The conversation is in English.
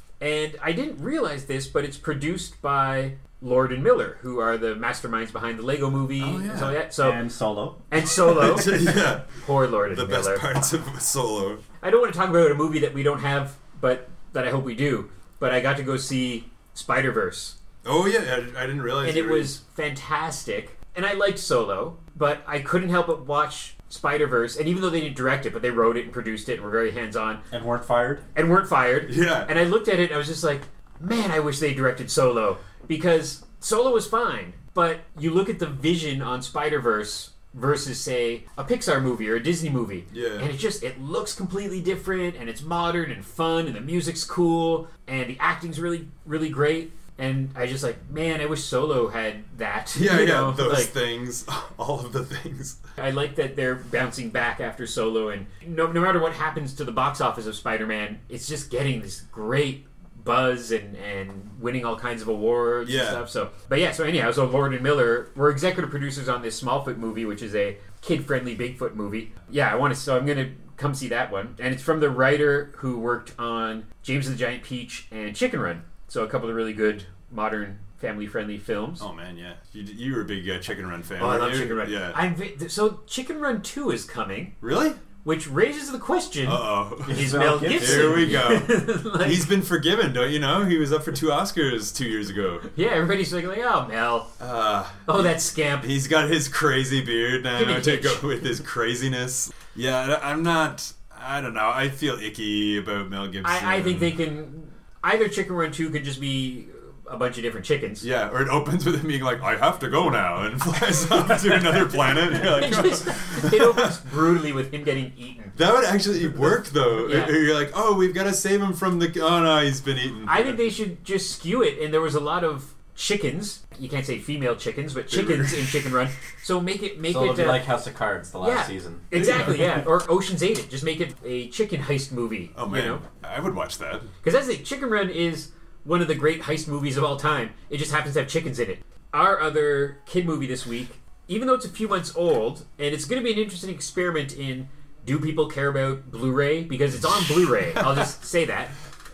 And I didn't realize this, but it's produced by Lord and Miller, who are the masterminds behind the Lego movie Oh, yeah. and all that. So And Solo. and Solo. yeah, Poor Lord and the Miller. best parts of Solo. I don't want to talk about a movie that we don't have, but that I hope we do. But I got to go see Spider Verse, Oh yeah, I, I didn't realize. and they it were- was fantastic. And I liked Solo, but I couldn't help but watch Spider Verse. And even though they didn't direct it, but they wrote it and produced it and were very hands on And weren't fired. and weren't fired. Yeah. And I looked at it and I was just like, man, I wish they directed Solo because Solo was fine, but you look at the vision on Spider Verse versus say a Pixar movie or a Disney movie. Yeah. And it just it looks completely different and it's modern and fun and the music's cool and the acting's really really great. And I just like, man, I wish Solo had that. Yeah, you yeah, know, those like- things, all of the things. I like that they're bouncing back after Solo, and no, no matter what happens to the box office of Spider Man, it's just getting this great buzz and, and winning all kinds of awards and Yeah. stuff. So, but yeah, so anyhow, so Lord and Miller were executive producers on this Smallfoot movie, which is a kid friendly Bigfoot movie. Yeah, I want to, so I'm going to come see that one. And it's from the writer who worked on James and the Giant Peach and Chicken Run. So, a couple of really good modern family friendly films. Oh man, yeah, you, you were a big uh, Chicken Run fan. Oh, I weren't love you? Chicken Run. Yeah, I'm, vi- so Chicken Run Two is coming. really? which raises the question: Uh oh. Is Mel Mel Gibson. Gibson? Here we go. Like, He's been forgiven, don't you know? He was up for two Oscars two years ago. yeah, everybody's like, like, "Oh, Mel, Uh, oh that scamp." he's got his crazy beard Give me now a to hitch. go with his craziness. Yeah, I- I'm not. I don't know. I feel icky about Mel Gibson. I, I think they can either Chicken Run Two could just be a bunch of different chickens. Yeah, or it opens with him being like, "I have to go now," and flies off to another planet. You're like, "Oh." It, just, it opens brutally with him getting eaten. That would actually work though. Yeah. You're like, oh, we've got to save him from the. Oh no, he's been eaten. I think they should just skew it. And there was a lot of chickens. You can't say female chickens, but chickens in Chicken Run. So make it make So it'll it be uh, like House of Cards the last yeah. season. exactly yeah, or Ocean's Eight. It just make it a chicken heist movie. Oh man, you know, I would watch that. because that's it. Chicken Run is one of the great heist movies of all time. It just happens to have chickens in it. Our other kid movie this week, even though it's a few months old, and it's going to be an interesting experiment in do people care about Blu-ray because it's on Blu-ray. I'll just say that.